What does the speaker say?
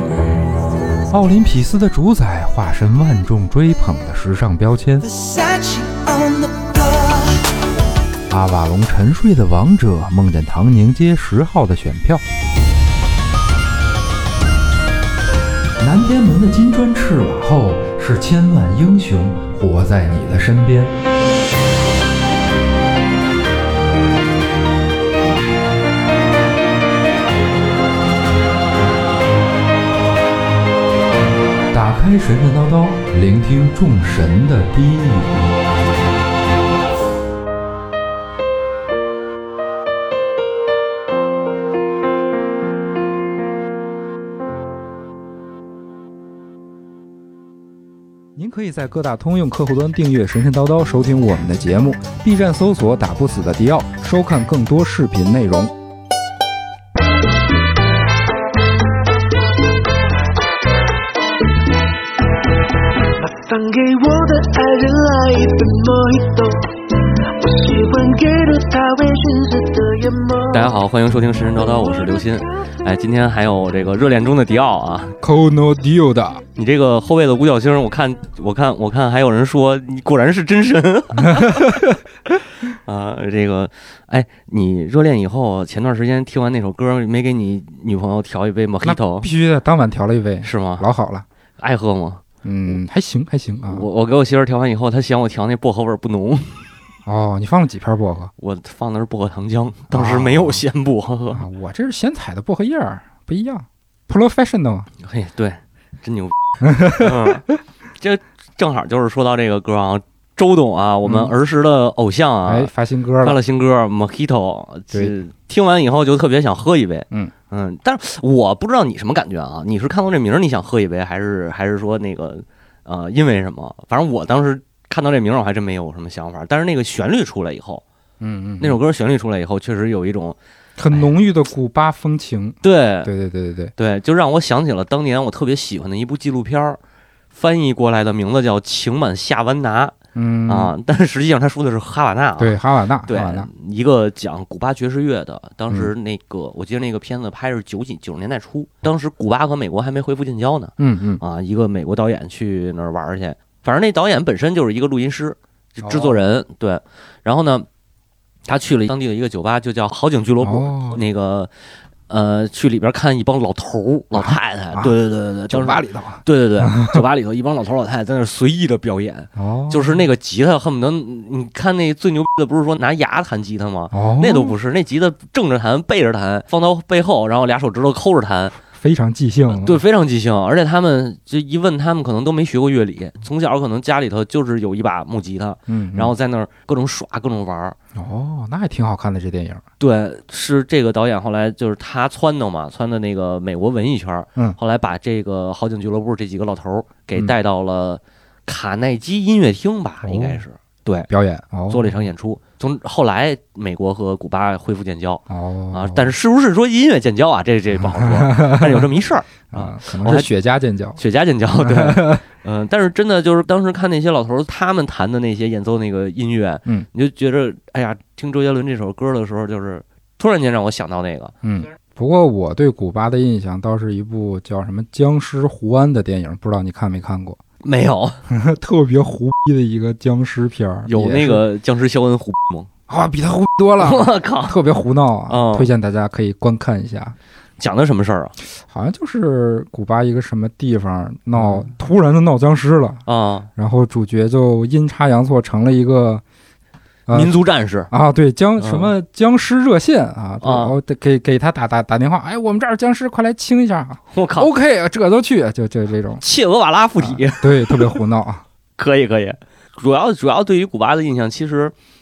奥林匹斯的主宰化身万众追捧的时尚标签， Versace on the floor. 阿瓦隆沉睡的王者梦见唐宁街十号的选票，南天门的金砖赤瓦后是千万英雄活在你的身边。打开神神叨叨，聆听众神的低语。您可以在各大通用客户端订阅《神神叨叨》，收听我们的节目；B 站搜索“打不死的迪奥”，收看更多视频内容。放给我的爱人来一杯莫吉托，我喜欢给的他微醺时的眼眸。大家好，欢迎收听《神神叨叨》，我是刘鑫。哎，今天还有这个热恋中的迪奥啊， Kono Dio 的，你这个后卫的五角星，我看，我看，我看，还有人说你果然是真神 啊！这个，哎，你热恋以后，前段时间听完那首歌，没给你女朋友调一杯 Mojito 必须的，当晚调了一杯，是吗？老好了。爱喝吗？嗯，还行还行啊。我我给我媳妇儿调完以后，她嫌我调那薄荷味儿不浓，哦，你放了几片薄荷我放的是薄荷糖浆，当时没有鲜薄荷。啊？我这是现采的薄荷叶儿，不一样，professional。嘿，对，真牛逼。嗯，这正好就是说到这个歌啊，周董啊，我们嗯儿时的偶像啊，哎，发新歌发了，了新歌《Mojito》，对这听完以后就特别想喝一杯。嗯嗯，但是我不知道你什么感觉啊？你是看到这名儿你想喝一杯，还是还是说那个呃，因为什么？反正我当时看到这名儿我还真没有什么想法，但是那个旋律出来以后，嗯嗯，那首歌旋律出来以后，确实有一种很浓郁的古巴风情。对对对对对对，对，就让我想起了当年我特别喜欢的一部纪录片儿。翻译过来的名字叫《情满夏湾拿》嗯，啊，但是实际上他说的是哈瓦那啊。对，哈瓦那，哈对瓦那，，嗯一个讲古巴爵士乐的，当时那个、我记得那个片子拍是九几九十年代初，当时古巴和美国还没恢复建交呢，嗯嗯，啊，一个美国导演去那儿玩儿去，反正那导演本身就是一个录音师，就制哦作人，对，然后呢，他去了当地的一个酒吧，就叫好景俱乐部，哦，那个。呃，去里边看一帮老头儿、老太太，啊对对对对，当酒时吧，里头啊，对 对对，酒吧里头一帮老头儿、老太太在那儿随意的表演，哦，就是那个吉他恨不得你看那最牛逼的不是说拿牙弹吉他吗？哦，那都不是，那吉他正着弹，背着弹，放到背后，然后俩手指头抠着弹，非常即兴，对，，非常即兴。而且他们就一问，他们可能都没学过乐理，从小可能家里头就是有一把木吉他，嗯，嗯然后在那儿各种耍，各种玩儿。哦，那还挺好看的这电影，对，是这个导演后来就是他撺掇嘛，撺掇那个美国文艺圈儿，嗯后来把这个好景俱乐部这几个老头儿给嗯带到了卡耐基音乐厅吧，应该哦是对。表演哦，做了一场演出。从后来美国和古巴恢复建交哦啊，但是是不是说音乐建交啊？这这不好 说，但是有这么一事儿，啊啊，可我能还是雪茄尖叫，雪茄建交。对， 嗯，但是真的就是当时看那些老头儿他们弹的那些演奏那个音乐，嗯，你就觉着哎呀，听周杰伦这首歌的时候，就是突然间让我想到那个嗯。不过我对古巴的印象倒是一部叫什么《僵尸胡安》的电影，不知道你看没看过？没有 特别胡逼的一个僵尸片儿，有也那是个僵尸肖恩虎吗？啊，比他胡逼多 了， 我靠，特别胡闹啊！嗯推荐大家可以观看一下，讲的什么事儿啊好像就是古巴一个什么地方闹，突然就闹僵尸了，啊？然后主角就阴差阳错成了一个。啊，呃民族 战士啊，对僵嗯什么僵尸热线啊，啊然后得给给他打打打电话，哎，我们这儿僵尸，快来清一下啊我靠，，！OK，这都去，就就这种哦啊切俄瓦拉附体。对，特别胡闹啊。可以可以，主要主要对于古巴的印象，其实